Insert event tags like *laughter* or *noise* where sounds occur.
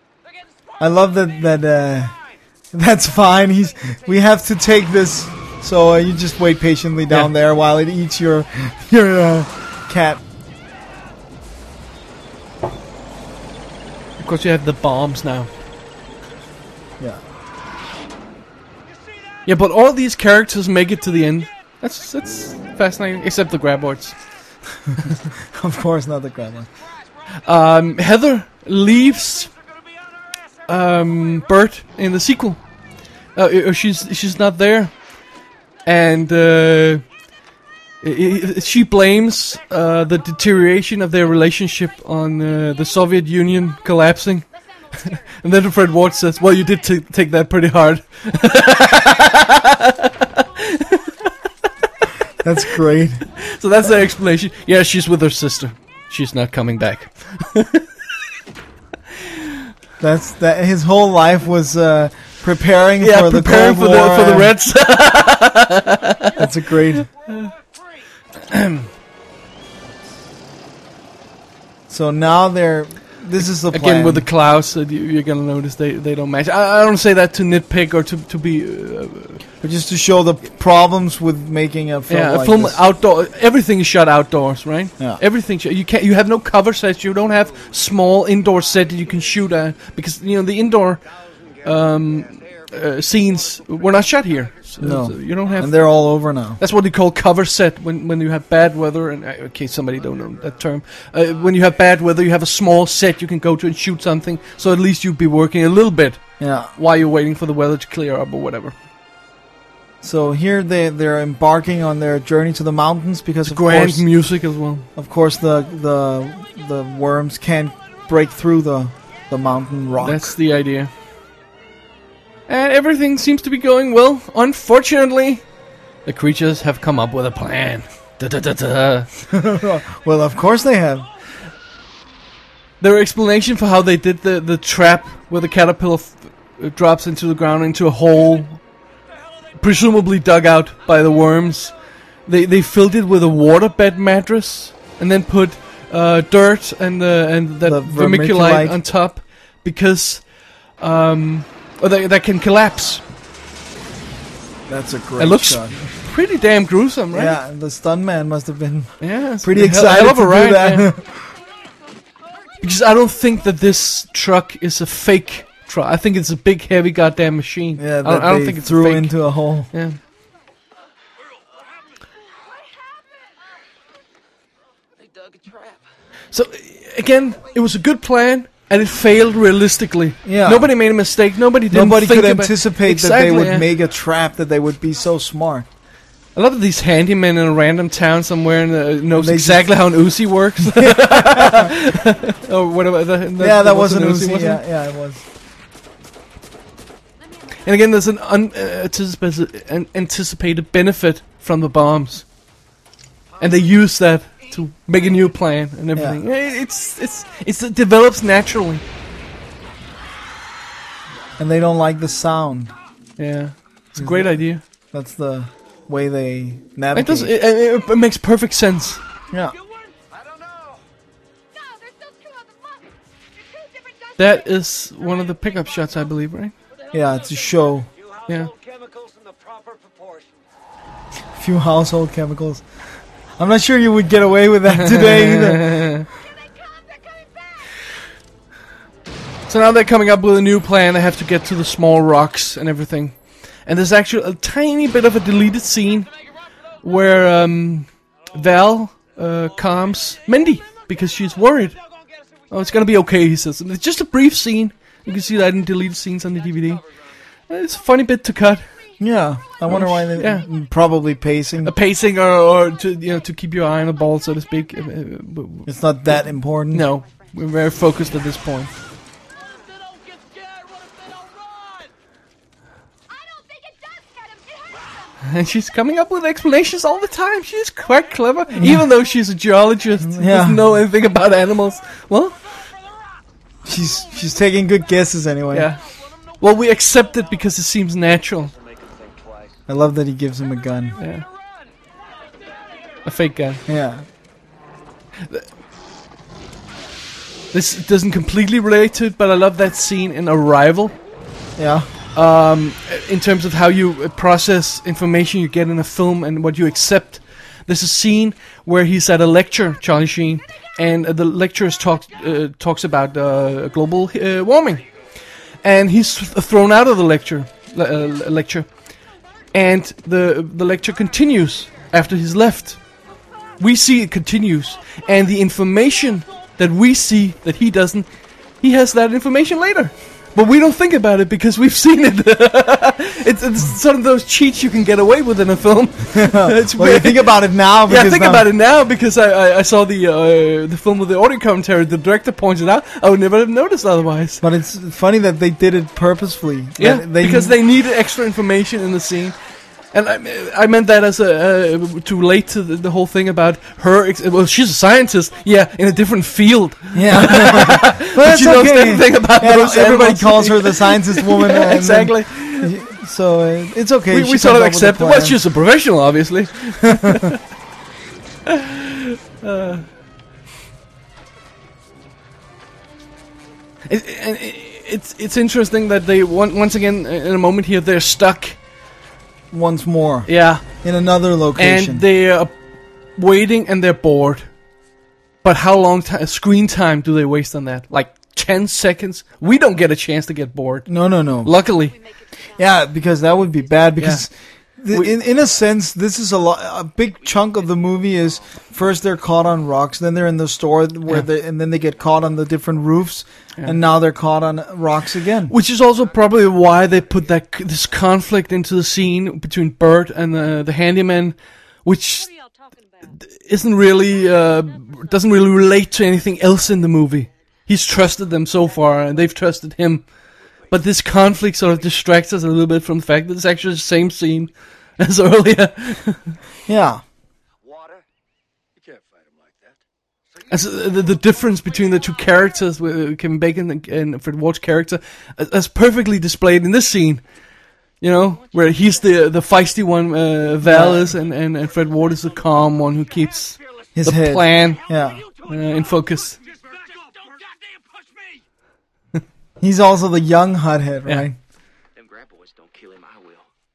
They're getting smart. I love that that uh, that's fine. He's we have to take this, so uh, you just wait patiently down Yeah. there while it eats your *laughs* your uh, cat. Of course, you have the bombs now. Yeah. *laughs* Yeah, but all these characters make it to the end. That's that's fascinating. Except the graboids. Of course, not the grandma. Um, Heather leaves um, Bert in the sequel. Uh, i- she's she's not there, and uh, i- i- she blames uh, the deterioration of their relationship on uh, the Soviet Union collapsing. *laughs* and then Fred Ward says, "Well, you did t- take that pretty hard." *laughs* That's great. So that's the explanation. Yeah, she's with her sister. She's not coming back. That's that. His whole life was uh, preparing Yeah, for the preparing Cold for War. the for the Reds. *laughs* That's a great. *clears throat* so now they're. This is the plan. Again, with the clouds, that you- you're gonna notice they, they don't match. I, I don't say that to nitpick or to to be uh, But just to show the problems with making a film. yeah like a film this. outdoor. Everything is shot outdoors, right? Yeah. Everything sh- you can not you have no cover sets. You don't have small indoor set that you can shoot at because you know the indoor um, uh, scenes were not shot here. So, No. so you don't have. and they're all over now. That's what they call cover set when, when you have bad weather. And uh, okay, somebody don't know that term. Uh, when you have bad weather, you have a small set you can go to and shoot something. So at least you'd be working a little bit Yeah. while you're waiting for the weather to clear up or whatever. So here they they're embarking on their journey to the mountains because of Grand course, music as well. of course the the the worms can't break through the the mountain rock. That's the idea. And everything seems to be going well. Unfortunately, the creatures have come up with a plan. Da, da, da, da. well, of course they have. Their explanation for how they did the, the trap where the caterpillar f- uh, drops into the ground into a hole, presumably dug out by the worms. They, they filled it with a waterbed mattress and then put uh, dirt and uh, and that The vermiculite. vermiculite on top because um, or that, that can collapse. That's a great It looks shot. pretty damn gruesome, right? Yeah, the stunt man must *laughs* have been Yeah, it's pretty a hell- excited hell of to a ride, do that. yeah. because I don't think that this truck is a fake truck. I think it's a big, heavy, goddamn machine. *laughs* Yeah, I that don't, I don't they think it's threw fake. into a hole. Yeah. They dug a trap. So uh, again, it was a good plan. and it failed realistically. Yeah. Nobody made a mistake. Nobody did. Nobody think could about- anticipate that Exactly, they would yeah. make a trap that they would be so smart. A lot of these handymen in a random town somewhere and uh, knows They just- exactly how an Uzi *laughs* works. *laughs* or whatever. The, the- yeah, that was was an wasn't Uzi. it? yeah, yeah, it was. And again, there's an unanticipated an anticipated benefit from the bombs, and they use that to make a new plan and everything. It- It's it's it's it develops naturally. And they don't like the sound. Yeah, it's a great idea. That's the way they navigate. It does. It, it, it makes perfect sense. yeah. No, there's still two of them left. They're two different guns. That is one of the pickup shots, I believe, right? yeah, it's a show. Few Yeah. household chemicals in the proper proportion. Few household chemicals. I'm not sure you would get away with that today *laughs* either. They come, they're coming back. So now they're coming up with a new plan. They have to get to the small rocks and everything. And there's actually a tiny bit of a deleted scene where um, Val uh, calms Mindy because she's worried. Oh, it's gonna be okay, he says. And it's just a brief scene. You can see that in deleted scenes on the DVD. Uh, It's a funny bit to cut, Yeah, I wonder why they Yeah. probably pacing. a pacing or, or to you know to keep your eye on the ball, so to speak. Uh, uh, w- w- It's not that important. No, we're very focused at this point. I don't think it does get them. It hurts them. And she's coming up with explanations all the time. She's quite clever, even though she's a geologist. Yeah. Doesn't know anything about animals. Well, She's she's taking good guesses anyway. yeah. Well, we accept it because it seems natural. I love that he gives him a gun. Yeah. A fake gun. Yeah. This doesn't completely relate to it, but I love that scene in Arrival Yeah. in terms of how you uh, process information you get in a film and what you accept. There's a scene where he's at a lecture, Charlie Sheen, and uh, the lecturer talks uh, talks about uh, global uh, warming, and he's th- thrown out of the lecture le- uh, le- lecture, and the the lecture continues after he's left. We see it continues, and the information that we see that he doesn't, he has that information later, but we don't think about it because we've seen it. *laughs* It's, it's sort of those cheats you can get away with in a film. it's *laughs* Well, you weird. think about it *laughs* now. yeah, Because think now- about it now because I, I, I saw the uh, the film with the audio commentary. The director points it out. I would never have noticed otherwise. But it's funny that they did it purposefully. Yeah, That they, because they needed extra information in the scene. And I, me- I meant that as a uh, to relate to the, the whole thing about her. Ex- well, she's a scientist, yeah, in a different field. *laughs* *laughs* *laughs* Yeah. but she knows everything about Yeah, those Everybody animals. calls her the *laughs* scientist woman. and then- exactly. So uh, it's okay. we, she we sort of comes up with a accept. Well, plan. she's a professional, obviously. *laughs* Uh, It, and it, it's it's interesting that they on- once again in a moment here they're stuck. once more Yeah, in another location. and they are waiting and they're bored. But how long ti screen time do they waste on that? Like ten seconds? We don't get a chance to get bored. no, no, no. Luckily, yeah, because that would be bad. Because th- We- in in a sense, this is a lot. A big chunk of the movie is first they're caught on rocks, then they're in the store where Yeah. they and then they get caught on the different roofs, and now they're caught on rocks again. Which is also probably why they put that c- this conflict into the scene between Bert and uh, the handyman, which What are y'all talking about? isn't really uh, doesn't really relate to anything else in the movie. He's trusted them so far, and they've trusted him, but this conflict sort of distracts us a little bit from the fact that it's actually the same scene *laughs* as earlier. Yeah, Water? You can't fight them like that. As, uh, the, the difference between the two characters, with uh, Kevin Bacon and, and Fred Ward's character, as, as perfectly displayed in this scene. You know, where he's the the feisty one, uh, Val is, and, and, and Fred Ward is the calm one who keeps his the head. plan Yeah, uh, in focus. Just back up! Don't goddamn push me! he's also the young hothead, right? Them grab boys don't kill him, I will.